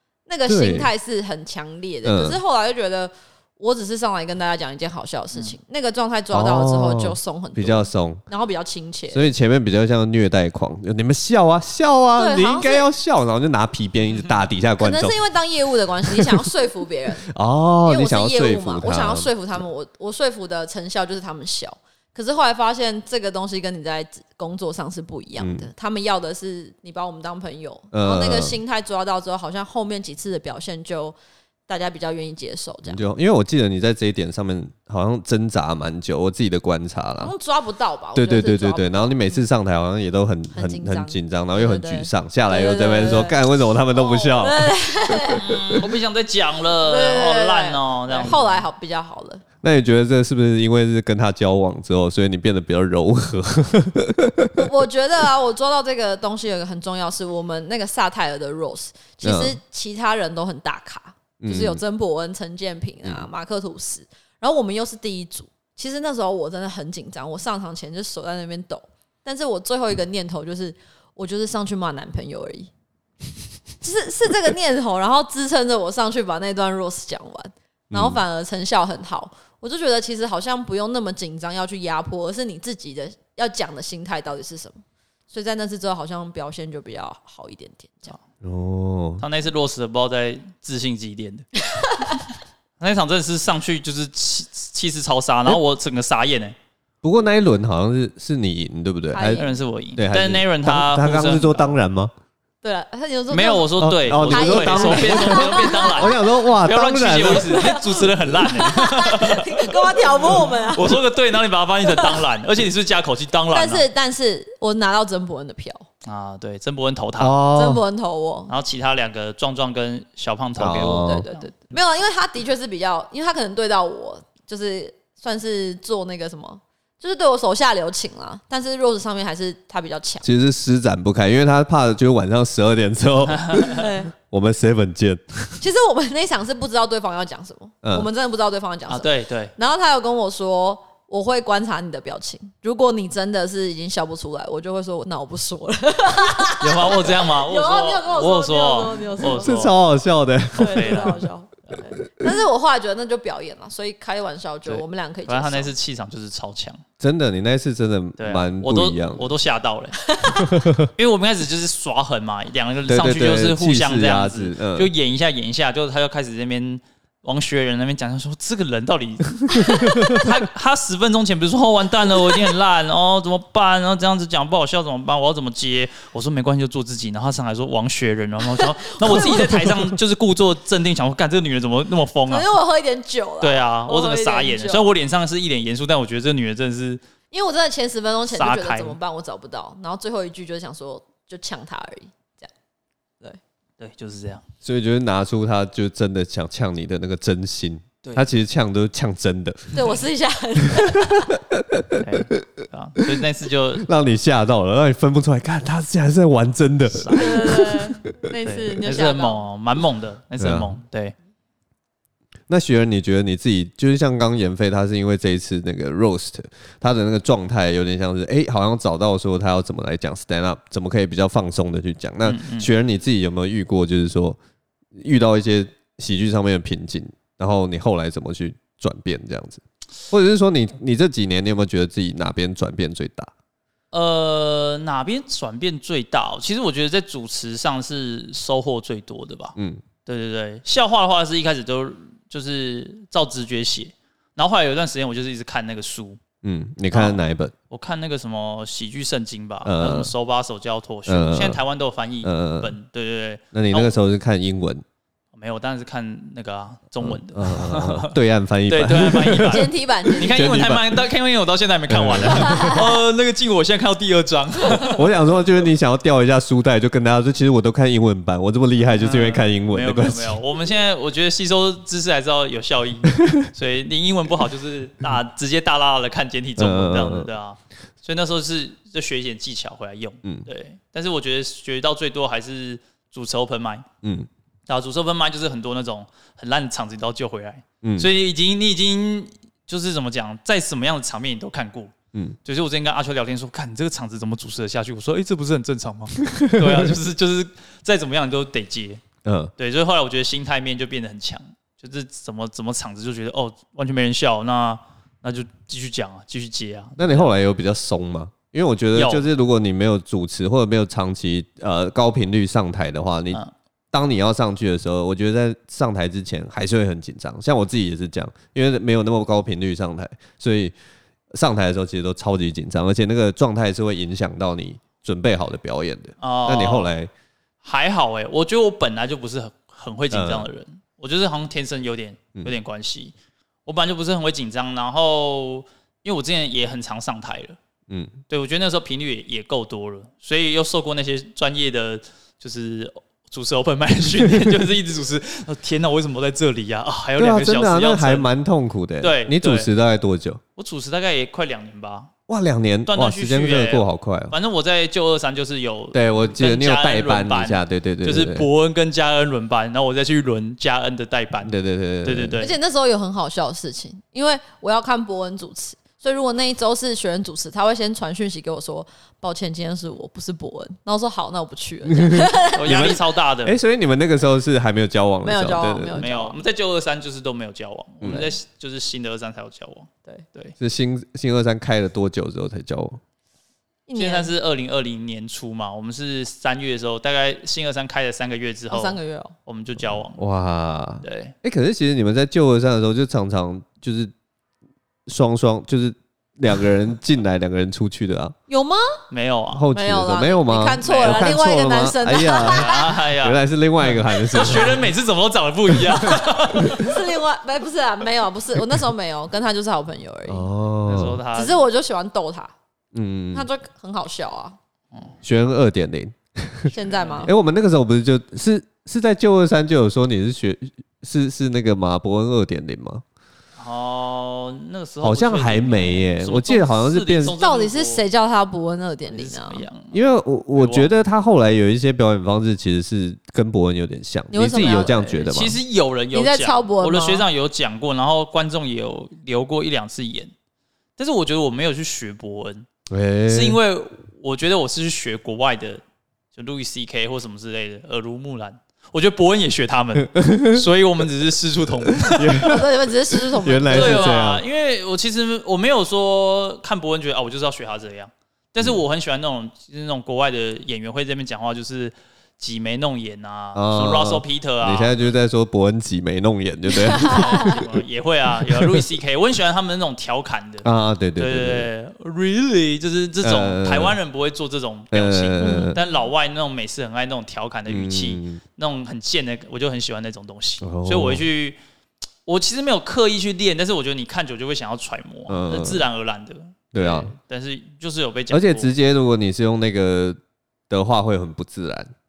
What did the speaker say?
那个对心态是很强烈的。嗯可是后来就觉得，我只是上来跟大家讲一件好笑的事情，那个状态抓到了之后嗯哦就松很多，比较松，然后比较亲切。所以前面比较像虐待狂，就你们笑啊笑啊，对你好像应该是要笑，然后就拿皮鞭一直打底下可观能众是。因为当业务的关系，你想要说服 别人，哦，因为你我想要是业说务服嘛他，，我想要说服他们，我我说服的成效就是他们小。可是后来发现这个东西跟你在工作上是不一样的，他们要的是你把我们当朋友，嗯然后那个心态抓到之后，好像后面几次的表现就大家比较愿意接受这你样。就因为我记得你在这一点上面好像挣扎蛮久，我自己的观察好啦。像抓不到吧？对我嗯觉对得对对是抓不对，然后你每次上台好像也都很很很紧很张紧张，然后又很对对沮对丧，下来又对在对那边对哦说对干为什么他们都不笑？嗯我不想再讲了，对好烂哦，这样对。后来好比较好了，那你觉得这是不是因为是跟他交往之后，所以你变得比较柔和？我我觉得啊，我抓到这个东西有一个很重要，是我们那个萨泰尔的 Rose，其实嗯其他人都很大咖，就是嗯有曾伯恩、陈建平啊、马克吐斯，然后我们又是第一组。其实那时候我真的很紧张，我上场前就手在那边抖，但是我最后一个念头就是，我就是上去骂男朋友而已， 就是是这个念头，然后支撑着我上去把那段 Rose 讲完，然嗯后反而成效很好。我就觉得其实好像不用那么紧张要去压迫，而是你自己的要讲的心态到底是什么。所以在那次之后，好像表现就比较好一点点，这样。哦，他那次落实的不知道在自信几点的， 那一场真的是上去就是气气势超杀，然后我整个傻眼哎、不过那一轮好像是是你赢对不对？他还赢那人是我赢，对，还但是 Naren 他当他刚刚是说说当然吗？对了，他有时候没有，我说对，哦哦我说你说对，当然说变说变当我然，想哦说 哇，不要当乱曲然啊解我意了，思，你主持人很烂哎、干嘛挑拨我们啊？我说个对，然后你把它翻译成当然，而且你是不是加口气当然、啊，但是但是我拿到曾伯恩的票，啊对，曾伯恩投他，曾哦，伯恩投我。然后其他两个壮壮跟小胖投给哦，我，对对对，没有啊，因为他的确是比较，因为他可能对到我，就是算是做那个什么，就是对我手下留情啦。但是 Rose 上面还是他比较强 其实是施展不开，因为他怕的就是晚上十二点之后 对。我们 seven 见，其实我们那一场是不知道对方要讲什么，嗯我们真的不知道对方要讲什啊么。对对，然后他有跟我说，我会观察你的表情，如果你真的是已经笑不出来，我就会说，那我不说了。 有吗？我有这样吗？我有啊你有跟我我有说说，你有我说你有说有是说，超好笑的。废对，了很好笑。对但是我后来觉得那就表演了，所以开玩笑就对我们俩可以接反正他那受。次气场就是超强。真的，你那次真的对啊、蛮我不都一样的我都吓到了、因为我们开始就是耍狠嘛，两个对人上去就是互相这样对对子气势压制嗯，就演一下演一下，就他就开始那边王学仁那边讲，他说这个人到底， 他他十分钟前不是说哦完蛋了，我一定很烂哦怎么办？然后这样子讲不好笑怎么办？我要怎么接？我说没关系，就做自己。然后他上来说王学仁，然后我说 那我自己在台上就是故作镇定，想说干这个女人怎么那么疯嗯 啊反？正我喝一点酒了，对啊，我整个傻眼我有一了。点久虽然我脸上是一脸严肃，但我觉得这个女人真的是因为我真的前十分钟前就觉撒得开怎么办，我找不到，然后最后一句就是想说就呛他 而已。对，就是这样。所以就是拿出他就真的想呛你的那个真心对，他其实呛都是呛真的。对我试一下，对啊，所以所以那次就让你吓到了，让你分不出来，看他竟然是在玩真的。傻对对对，那一次对你那就次吓很猛到，哦，蛮猛的，那次很对啊猛，对，那雪儿，你觉得你自己就是像刚刚妍飞，她是因为这一次那个 roast，她的那个状态有点像是，哎、好像找到说她要怎么来讲 stand up，怎么可以比较放松的去讲。那嗯嗯雪儿你自己有没有遇过，就是说遇到一些喜剧上面的瓶颈，然后你后来怎么去转变这样子，或者是说你你这几年你有没有觉得自己哪边转变最大？呃，哪边转变最大哦？其实我觉得在主持上是收获最多的吧。嗯，对对对，笑话的话是一开始都就是照直觉写，然后后来有一段时间我就是一直看那个书，嗯，你看了哪一本？我看那个什么喜剧圣经吧，还嗯有什么手把手教脱序，嗯嗯嗯现在台湾都有翻译嗯嗯嗯，本。对对对，那你那个时候是看英文、没有，我当然是看那个啊中文的，嗯嗯嗯 嗯对岸翻译对版，对啊，翻译 版。简体版，简体你看英文太慢，到看英文我到现在还没看完呢。呃，那个进我现在看到第二章， 我想说，就是你想要吊一下书袋，就跟大家说，其实我都看英文版，我这么厉害就是因为看英文没的有没关有系没。有，我们现在我觉得吸收知识还是要有效益， 所以你英文不好就是大直接大拉拉的看简体中文这样嗯嗯子嗯对啊，所以那时候是就学一点技巧回来用，嗯对，但是我觉得学到最多还是主持 open m i 嗯啊，主持 open m i 就是很多那种很烂的场子你都要救回来，嗯，所以以已经你已经就是怎么讲，在什么样的场面你都看过。嗯就是我之前跟阿秋聊天说，看你这个场子怎么主持得下去？我说，哎、这不是很正常 吗？对啊，就是就是再怎么样你都得接， 嗯对，所以后来我觉得心态面就变得很强，就是怎么怎么场子就觉得哦，完全没人笑，那那就继续讲啊，继续接啊。那你后来有比较松吗？因为我觉得，有就是如果你没有主持或者没有长期呃高频率上台的话，你嗯当你要上去的时候，我觉得在上台之前还是会很紧张。像我自己也是这样，因为没有那么高频率上台，所以上台的时候其实都超级紧张，而且那个状态是会影响到你准备好的表演的。哦那你后来还好哎、我觉得我本来就不是很很会紧嗯张的人，我就是好像天生有点有点关系，我本来就不是很会紧张，然后因为我之前也很常上台了，嗯对我觉得那时候频率也也够多了，所以又受过那些专业的就是。主持 open m i 的训练 就是一直主持。哦天哪，我为什么在这里呀、啊，还有对两啊，个小真时的、啊，要那还撑蛮痛苦的欸。对你主对持大概多久？我主持大概也快两年吧，哇，两年，断哇，断时续续间真的欸过好快哦。反正我在旧二三就是有，对，我记得你有代班一下，对对对，就是伯恩跟嘉恩轮班，然后我再去轮嘉恩的代班。对对对对对对，而对，且那时候有很好笑的事情，因为我要看博文主持，所以如果那一周是学人主持，他会先传讯息给我说：“抱歉，今天是我不是博文。”然后我说：“好，那我不去了。这样我压力超大的。哎，所以你们那个时候是还没有交往的没有时候，交往对对没有对，没有，我们在旧二三就是都没有交往，嗯我们在就是新的二三才有交往。”对，对，是新新二三开了多久之后才交往？一现年在是二零二零年初嘛，我们是三月的时候，大概新二三开了三个月之哦后，三个月哦，我们就交往。哇，对，哎，可是其实你们在旧二三的时候，就常常就是双双就是。两个人进来，两个人出去的 啊。有吗？没有 啊，后期的时候没有啦没有吗？你看错了我看另外一个错了吗男生啊哎呀，哎原呀，来是另外一 个韩生这。学人每次怎么都长得不一样。 是另外没 不是啊，没有不是，我那时候没有跟他就是好朋友而已，那时候哦，他只是我就喜欢逗他，嗯他，就很好笑啊。学恩二点零。现在吗哎、？我们那个时候不是就是是在旧二三就有说你是学是是那个吗？伯恩二点零吗？哦，那个时候好像我确定欸还没耶什么我记得好像是宋变宋振到底国是谁叫他博文二点还零是啊怎么？样因为我我忘了觉得他后来有一些表演方式其实是跟伯恩有点像，你你为什自么己要有这样觉得吗？哎其实有人有你在讲抄博文我的学吗长有讲过，然后观众也有留过一两次言，但是我觉得我没有去学伯恩，哎是因为我觉得我是去学国外的，就路易 C K 或什么之类的，耳濡目染。我觉得伯恩也学他们， 所以我们只是师出同门。我说你们只是实 施什么？原来是对这吧？样，因为我其实我没有说看博文觉得啊，我就是要学他这样，但是我很喜欢那嗯种就是那种国外的演员会在那边讲话，就是挤眉弄眼啊，哦说 Russell Peter 啊，你现在就是在说伯恩挤眉弄眼，对不 对？呃也会啊，有 Louis C K，我很喜欢他们那种调侃的。啊，对对对对对对对，really 就是这种、呃台湾人不会做这种表情，呃但老外那种美式很爱那种调侃的对，语气，嗯那种很贱的，我就很喜欢那种东西，哦所以我会去。我其实没有刻意去练，但是我觉得你看久就会想要揣摩、啊，嗯那自然而然的。对啊，但是就是有被讲过，而且直接如果你是用那个的话，会很不自然，